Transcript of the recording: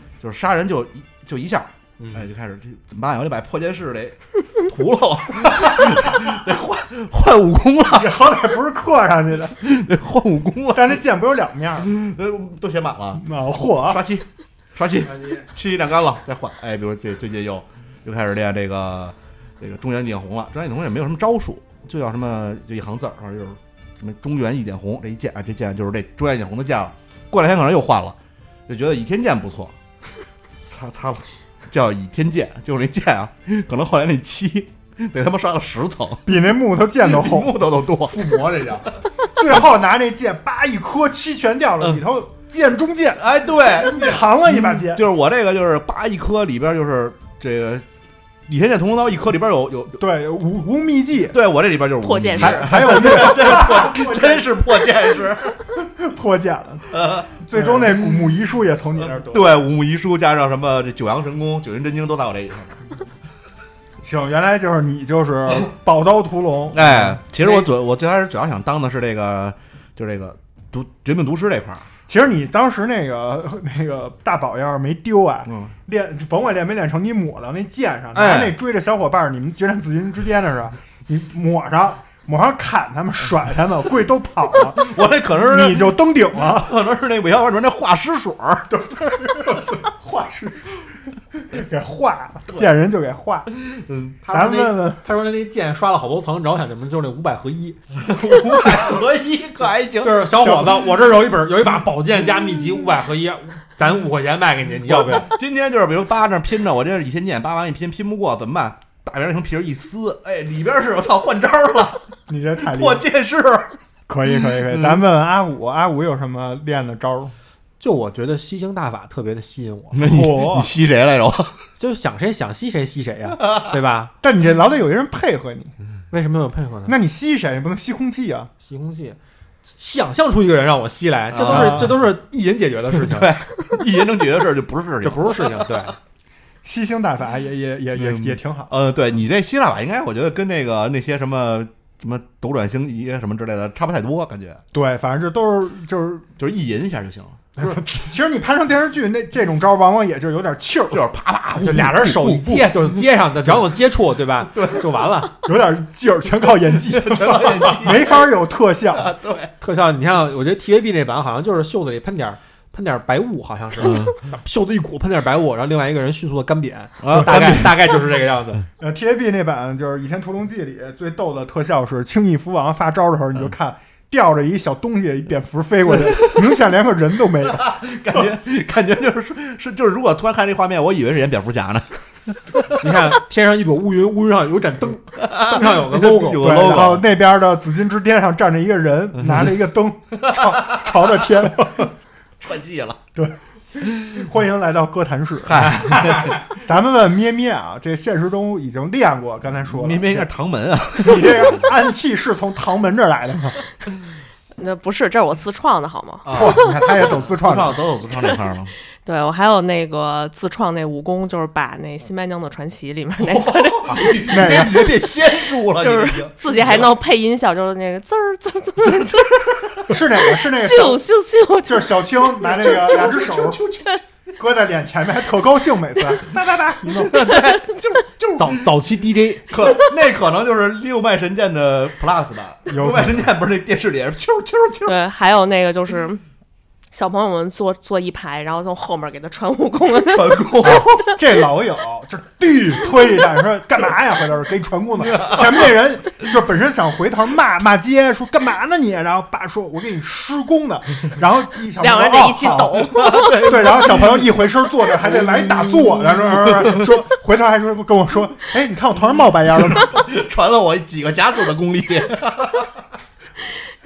就是杀人就一就一下，哎，嗯，就开始这怎么办呀？我得把破剑士得屠了我， 得换换武功了，你好歹不是刻上 去的，得换武功了，但是这剑不是有两面儿吗？呃都写满了，啊，嚯，刷漆，刷漆，漆晾干了再换。哎，比如这最近又又开始练这个这个中原一点红了，中原一点红也没有什么招数，就叫什么就一行字儿，反正就是什么中原一点红这一剑啊，这剑就是这中原一点红的剑了。过两天可能又换了，就觉得倚天剑不错，擦擦了，叫倚天剑，就是那剑啊，可能后来那漆得他妈刷到十层，比那木头剑都比厚。 木头都多。附魔这叫，最后拿那剑叭一磕，七拳掉嗯了，里头剑中剑，哎，对，嗯藏了一把剑，就是我这个就是叭一颗里边就是这个倚天剑屠龙刀一颗里边有有对，武功秘籍，对我这里边就是破剑士还还有那 个破真是破剑士，破剑了。最终那古墓遗书也从你那儿得。， 对五木遗书加上什么这九阳神功、九阴真经都在我这里。行，原来就是你就是宝刀屠龙，哎，其实我最我最开始主要想当的是这个，就是这个毒绝命毒师这块儿。其实你当时那个那个大宝要是没丢啊，嗯，练甭管练没练成，你抹到那剑上，拿哎那追着小伙伴儿，你们决战紫禁之巅的时候，你抹上抹上砍他们，甩他们，跪都跑 了， 我这可能是你就登顶 了。可能是那韦小宝里面那画师水儿，对画师给画了，见人就给画。嗯，他咱说们问那问他说那剑刷了好多层，然后想什么就是那五百合一，五百合一可还 行就。是小伙子，我这儿有一本有一把宝剑加秘籍五百合一，咱五块钱卖给你，你要不要？今天就是比如八那拼着，我这倚天剑八完一拼拼不过怎么办？大边那层皮儿一撕，哎，里边是我操换招了，你这太厉害破了，剑士。可以可以可以。嗯咱问问阿武，阿武有什么练的招儿？ 就我觉得吸星大法特别的吸引我，那嚯吸谁来着？ 就是想谁想吸谁吸谁呀、对吧？但你这老得有一人配合你，嗯为什么有配合呢？那你吸谁？你不能吸空气啊！吸空气，想象出一个人让我吸来，这都是、啊这都是一人解决的事情，对一人能解决的事儿就不是事这情。不是事情，对。吸星大法也也也也嗯也挺好。呃，对你这希腊法应该，我觉得跟那个那些什么什么斗转星移什么之类的差不太多，感觉对，反正这都是就是，就是意淫一下就行了，其实你拍成电视剧那这种招，往往也就是有点气儿，就是啪啪，就俩人手一接，就是接上的，只要有接触，对吧？对，就完了。有点劲儿， 全靠演技，没法有特效。特效，你看，我觉得 TVB 那版好像就是袖子里喷点儿喷点儿白雾，好像是、 袖子一鼓喷点儿白雾，然后另外一个人迅速的干嗯瘪，啊，大概大概就是这个样子。呃，TAB 那版就是《倚天屠龙记》里最逗的特效是轻易蝠王发招的时候，你就看吊着一小东西，一蝙蝠飞 过去，明显连个人都没 有。感觉 感觉就是说是就是，如果突然看这画面，我以为是演蝙蝠侠呢， 你看天上一朵乌云，乌云上有一盏灯，灯上有个 logo，有对，个然后 logo，那边的紫禁之巅上站着一个人，拿着一个 灯，朝朝着 天。串戏了，欢迎来到歌坛室。嗨， 咱们问咩咩啊，这现实中已经练过，刚才说了，明明是唐门啊，你这个暗器是从唐门这儿来的吗？那不是，这是我自创的好吗？ 嚯，啊你看他也走自自创的， 创走走自创这啊块儿吗？对我还有那个自创那武功，就是把那《新白娘子传奇》里面那个，那个啊你这变仙术 了，就你这已是经自己还能配音效，就是那个滋儿滋儿滋儿滋儿， 是哪个？是那个小咻咻咻，就是小青拿那个两只手搁在脸前面还特高兴，每 次叭叭叭一 弄，早早期 DJ 可那可能就是六脉神剑的 Plus 吧。有六脉神剑不是那电视里也是嗯啾啾啾，对，还有那个就是小朋友们坐坐一排，然后从后面给他穿武功的传功， 这老有，这地推一下，你说干嘛呀？回头说给你传 功呢。前面那人就本身想回头骂骂街，说干嘛呢你？然后爸说，我给你施功呢。然后一小朋友两个人得一起哦好抖。 对，然后小朋友一回身坐着，还得来打 坐，然后说说回头还说跟我说，哎，你看我头上冒白烟了吗？传了我几个甲子的功力。